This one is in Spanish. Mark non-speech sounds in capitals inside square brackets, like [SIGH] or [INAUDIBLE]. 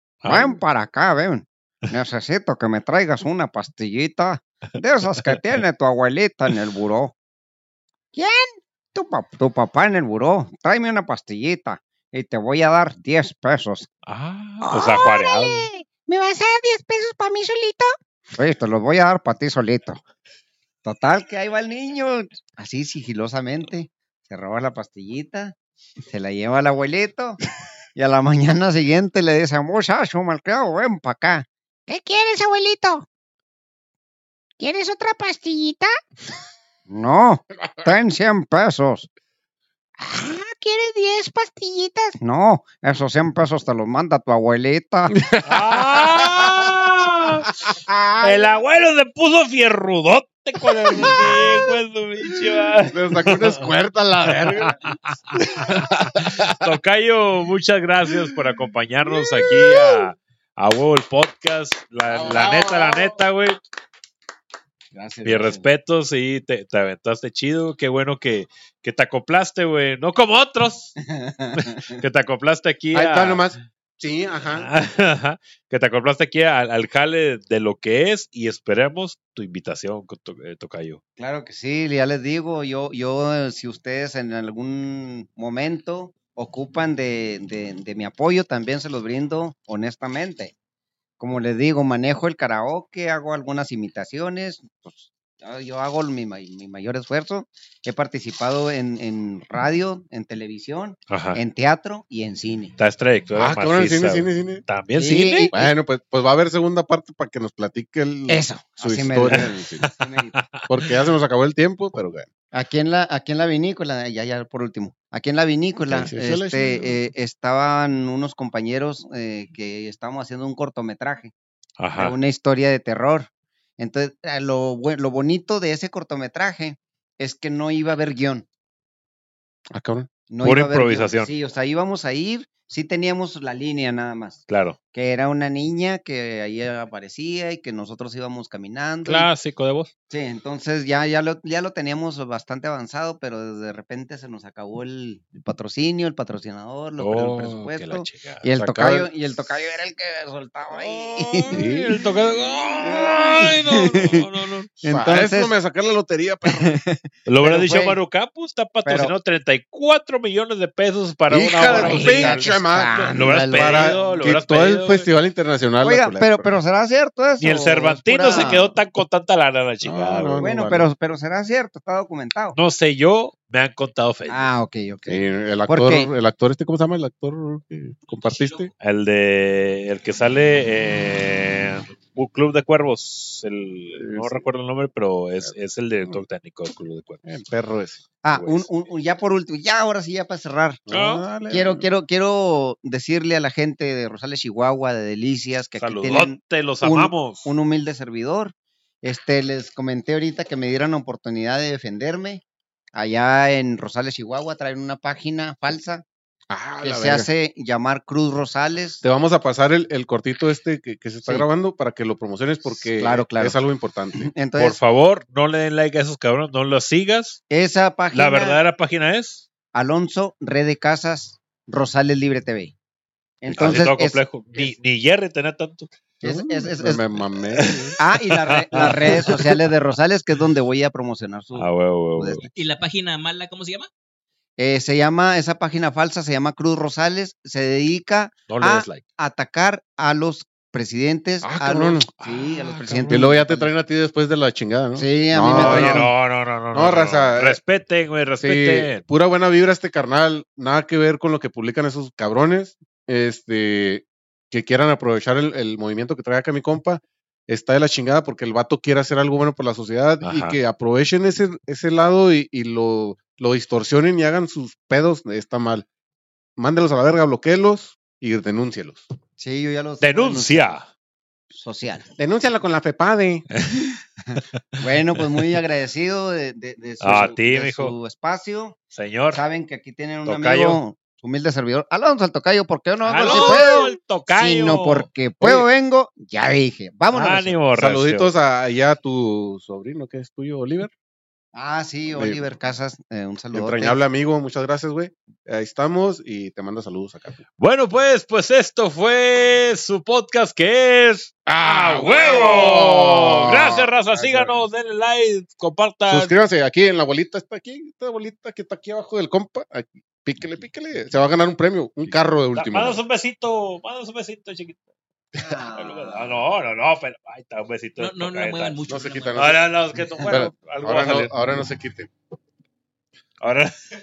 ah, Ven para acá, ven. Necesito que me traigas una pastillita de esas que tiene tu abuelita en el buró. ¿Quién? Tu, pap- tu papá en el buró. Tráeme una pastillita y te voy a dar 10 pesos. ah, pues acuareado. Eh, ¿Me vas a dar 10 pesos para mí solito? Sí, te los voy a dar para ti solito. Total, que ahí va el niño. Así sigilosamente. Se roba la pastillita, se la lleva al abuelito. Y a la mañana siguiente le dice, muchacho malcriado, ven para acá. ¿Qué quieres, abuelito? ¿Quieres otra pastillita? No, ten 100 pesos. Ah, ¿quieres 10 pastillitas? No, esos 100 pesos te los manda tu abuelita. ¡Ah! El abuelo se puso fierrudote con el sí, pues, su pinche madre. [LAUGHS] Le sacó una escuerta a la verga. Tocayo, muchas gracias por acompañarnos aquí a, a Huevo el Podcast. La, la neta, la neta, güey. Gracias. Mis respetos, sí, te, te aventaste chido. Qué bueno que, que te acoplaste, güey. No como otros, que te acoplaste aquí. Ahí ah. a- está nomás. Sí, ajá. Ajá, que te acoplaste aquí al, al jale de lo que es y esperemos tu invitación, co- to- eh, Tocayo. Claro que sí, ya les digo, yo, yo, eh, si ustedes en algún momento ocupan de, de- de mi apoyo, también se los brindo honestamente. Como les digo, manejo el karaoke, hago algunas imitaciones, pues, ah, yo hago mi, ma- mi mayor esfuerzo. He participado en, en radio, en televisión, Ajá. en teatro y en cine. Estás trayectoria Ah, cabrón, maciza, cine, güey. cine, cine. También Sí, cine. y- Bueno, pues, pues va a haber segunda parte para que nos platique el- Eso, su así me- historia. del cine. así me- Porque ya se nos acabó el tiempo, pero bueno. Aquí en la, aquí en la vinícola, ya, ya por último, aquí en la vinícola Ok, sí, sí, la este, hicimos. eh, estaban unos compañeros eh, que estábamos haciendo un cortometraje, de Ajá. una historia de terror. Entonces, eh, lo, bue- lo bonito de ese cortometraje es que no iba a haber guión. Ah, cabrón. No Pura iba a haber guión. improvisación. Sí, o sea, íbamos a ir, sí teníamos la línea nada más. Claro. que era una niña que ahí aparecía y que nosotros íbamos caminando. y- Clásico de voz. Sí, entonces ya, ya, lo, ya lo teníamos bastante avanzado, pero de repente se nos acabó el, el patrocinio, el patrocinador, Oh, lo, Oh, el presupuesto. Y el, Se acaba el- tocayo, y el tocayo era el que soltaba ahí. Sí. [LAUGHS] el tocado. Ay, no, no, no, no. Ah, Entonces, Entonces- me saqué la lotería, perro. [LAUGHS] Lo hubiera Pero, dicho güey, Maru Campos, está patrocinado 34 millones de pesos para Hija una obra de tu musical. pinche madre. Lo hubieras Ándale. Para pedido, lo que hubieras todo pedido, el güey. Festival Internacional. la Oiga, culebra. pero, pero será cierto eso. Ni el ¿O es Cervantino pura- se quedó tan con tanta lana, la No, chingada. no, güey. Bueno, vale. pero, pero será cierto, está documentado. No sé yo, me han contado fake. Ah, ok, ok. Sí, el ¿Por actor, qué? el actor este, ¿cómo se llama? El actor que compartiste. El de el que sale eh, un club de cuervos, el, no Sí. recuerdo el nombre, pero es, es el director técnico del club de cuervos. El perro ese. Pues, Ah, güey, un, sí. un- un- ya por último, ya ahora sí, ya para cerrar. Ah, Dale. Quiero, quiero, quiero decirle a la gente de Rosales, Chihuahua, de Delicias, que aquí tienen Saludote, los un- amamos. un humilde servidor. Este, les comenté ahorita que me dieran la oportunidad de defenderme. Allá en Rosales, Chihuahua, traen una página falsa Ah, que la se verga. hace llamar Cruz Rosales. Te vamos a pasar el, el cortito este que, que se está Sí. grabando para que lo promociones porque Claro, claro. es algo importante. Por Entonces, favor, no le den like a esos cabrones, no los sigas. esa página, La verdadera página es Alonso, Red de Casas, Rosales Libre TV. Entonces, Entonces, todo es- complejo. ni, ni Jerry tenía tanto. es- es- es- No es- me [LAUGHS] mamé. ah, y la re- las redes sociales de Rosales, que es donde voy a promocionar su, Ah, huevo, huevo, Pues, huevo. ¿Y la página mala cómo se llama? Eh, se llama, esa página falsa se llama Cruz Rosales, se dedica No le ah, des like. a atacar a los presidentes, Ah, a, cabrón. los, sí, a Ah, los presidentes. Y luego ya te traen a ti después de la chingada, ¿no? Sí, a No, mí me No, oye, traen. no, no, no, no. No, raza, eh. Respeten, güey, Sí, respeten. pura buena vibra este carnal, nada que ver con lo que publican esos cabrones, este, que quieran aprovechar el, el movimiento que trae acá mi compa, está de la chingada porque el vato quiere hacer algo bueno por la sociedad Ajá. y que aprovechen ese, ese lado y, y lo, lo distorsionen y hagan sus pedos, está mal. Mándelos a la verga, bloqueelos y denúncielos. Sí, yo ya los Denuncia. social. Denúncialo con la FEPADE. Eh, Bueno, pues muy agradecido de, de- [LAUGHS] de su, A ti, de mijo. su espacio. Señor. Saben que aquí tienen un Tocayo. amigo humilde servidor. Alonso al tocayo, porque yo no hago si Alonso, puedo, el tocayo. sino porque puedo vengo, ya dije. Vámonos. Rocío. Ánimo, Saluditos a, allá a tu sobrino que es tuyo, Oliver. Ah, sí, Oliver Casas, eh, un saludo. Entrañable amigo, muchas gracias, güey. Ahí estamos y te mando saludos acá. Bueno, pues, pues esto fue su podcast que es ¡A ¡A huevo! huevo! Gracias, raza. Gracias. Síganos, denle like, compartan. Suscríbanse aquí en la bolita, está aquí, esta bolita que está aquí abajo del compa. Aquí, Píquele, píquele. Se va a ganar un premio, un carro de último. Mándanos un besito, mándanos un besito, chiquito. Ah, no, no, no, pero ahí está un besito. No, no, no la Ahí muevan está. mucho. No se la quitan. muevan. No, no, no, es que bueno, algo va Ahora a salir. no, ahora no se quite. Ahora-